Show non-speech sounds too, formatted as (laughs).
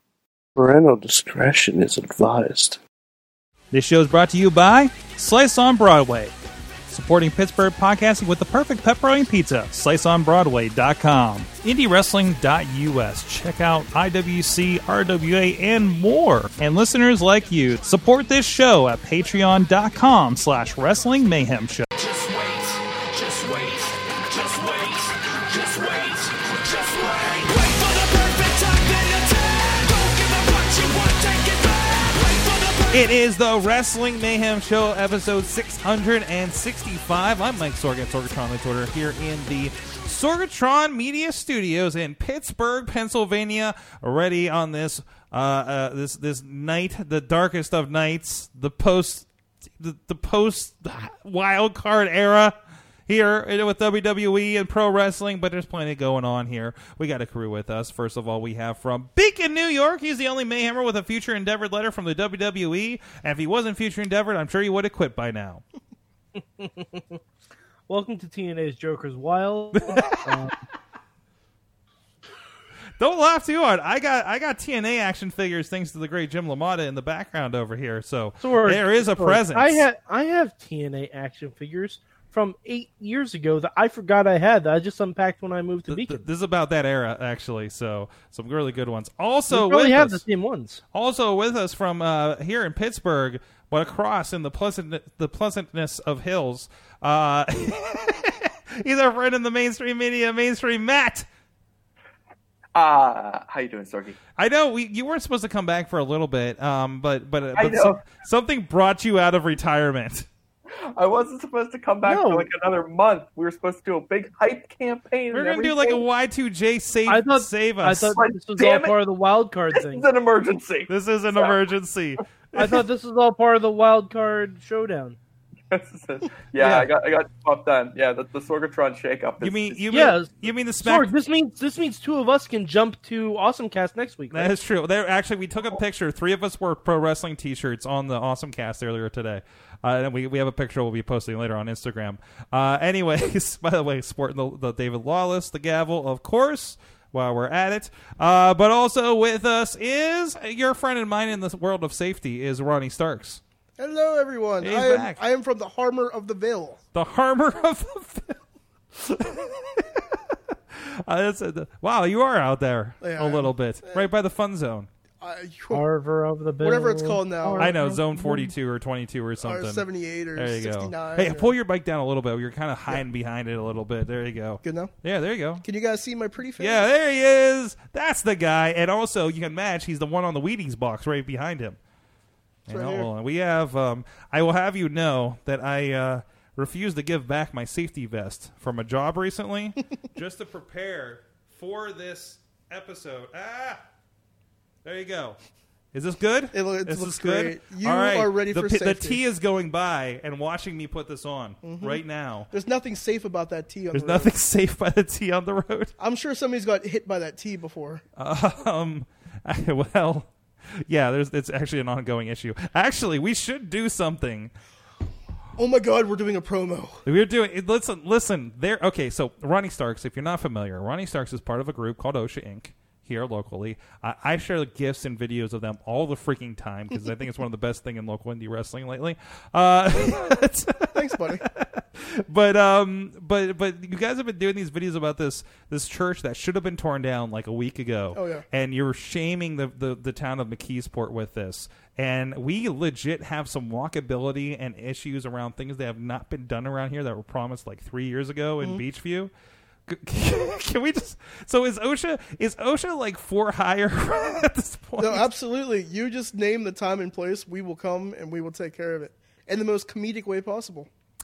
Parental discretion is advised. This show is brought to you by Slice on Broadway, supporting Pittsburgh podcasting with the perfect pepperoni pizza. SliceOnBroadway.com, IndieWrestling.us. Check out IWC, RWA, and more. And listeners like you, support this show at Patreon.com/slash Wrestling Mayhem Show. Just wait, just wait, just wait, just wait, just wait. Wait for the perfect time, then attack. Don't give up what you want, take it back. Wait for the perfect It is the Wrestling Mayhem Show, episode 665. I'm Mike Sorg at Sorgatron on Twitter here in the Sorgatron Media Studios in Pittsburgh, Pennsylvania. Ready on this uh, uh, this this night, the darkest of nights, the post the, the post wild card era here with WWE and pro wrestling, but there's plenty going on here. We got a crew with us. First of all, we have from Beacon, New York. He's the only Mayhemmer with a future endeavored letter from the WWE. And if he wasn't future endeavored, I'm sure he would have quit by now. Welcome to TNA's (laughs) Joker's Wild. Don't laugh too hard. I got I got TNA action figures thanks to the great Jim LaMotta in the background over here. So Sorg, there is a Sorg, presence. I have I have TNA action figures from eight years ago that I forgot I had. That I just unpacked when I moved to Th- th- Beacon. this is about that era actually. So some really good ones. We Also, really with have us- the same ones. Also with us from uh, here in Pittsburgh, but across in the pleasant the pleasantness of hills. Uh, (laughs) he's our friend in the mainstream media, mainstream Matt. Ah, how you doing, Sorky? I know we, you weren't supposed to come back for a little bit, um, but but, I but know. some- something brought you out of (laughs) retirement. I wasn't supposed to come back No. for like another month. We were supposed to do a big hype campaign. We're and gonna do like a everything. Y two J save I thought save I us. thought Like, this was all damn it. part of the wild (laughs) card This thing. is an emergency. (laughs) this is an So- emergency. I thought this was all part of the wild card showdown. This is a- yeah, Yeah. I got I got swapped on. Yeah, the, the Sorgatron shakeup. Is, You mean you mean Yeah. you mean the smack Sorg, this means this means two of us can jump to Awesome Cast next week. That (laughs) right? is true. There actually, we took a picture. Three of us wore pro wrestling T-shirts on the Awesome Cast earlier today, uh, and we, we have a picture we'll be posting later on Instagram. Uh, anyways, (laughs) by the way, sporting the, the David Lawless, the gavel, of course. While we're at it, uh, but also with us is your friend and mine in the world of safety is Ronnie Starks, Hello, everyone. He's I am, back. I am from the Harmer of the Ville. the harmer of the film. (laughs) uh, that's, uh, wow, you are out there Yeah, a I am. little bit, right by the fun zone. I, Carver of the Bill. Whatever it's called now. Carver I know of zone forty-two or twenty-two or or something. 78 or There you 69. go. Hey, or- pull your bike down a little bit. You're kind of hiding behind it a little bit. There you go. Good now? Yeah, there you go. Can you guys see my pretty face? Yeah, there he is. That's the guy. And also, you can match. He's the one on the Wheaties box right behind him. And right here. all- we have. Um, I will have you know that I uh, refused to give back my safety vest from a job (laughs) recently, just to prepare for this episode. Ah, there you go. Is this good? It loo- it Is looks this good? great. You All right. are ready the, for pi- The safety. Mm-hmm. tea is going by and watching me put this on right now. There's nothing safe about that tee on There's the road. nothing (laughs) safe by the tea on the road. I'm sure somebody's got hit by that tee before. (laughs) Um, I- well, yeah, there's it's actually an ongoing issue. Actually, we should do something. oh my god, we're doing a promo. We're doing listen, listen. There, okay. So Ronnie Starks, if you're not familiar, Ronnie Starks is part of a group called OSHA Inc. Here locally, I, I share gifs and videos of them all the freaking time because I think it's one of the best thing in local indie wrestling lately. Uh, (laughs) Thanks, buddy. but um, but but you guys have been doing these videos about this this church that should have been torn down like a week ago. Oh, yeah. and you're shaming the the, the town of McKeesport with this, and we legit have some walkability and issues around things that have not been done around here that were promised like three years ago Mm-hmm. in Beachview. C- (laughs) Can we just? So is OSHA is OSHA like for hire (laughs) at this point? (laughs) no, absolutely. You just name the time and place. We will come and we will take care of it in the most comedic way possible.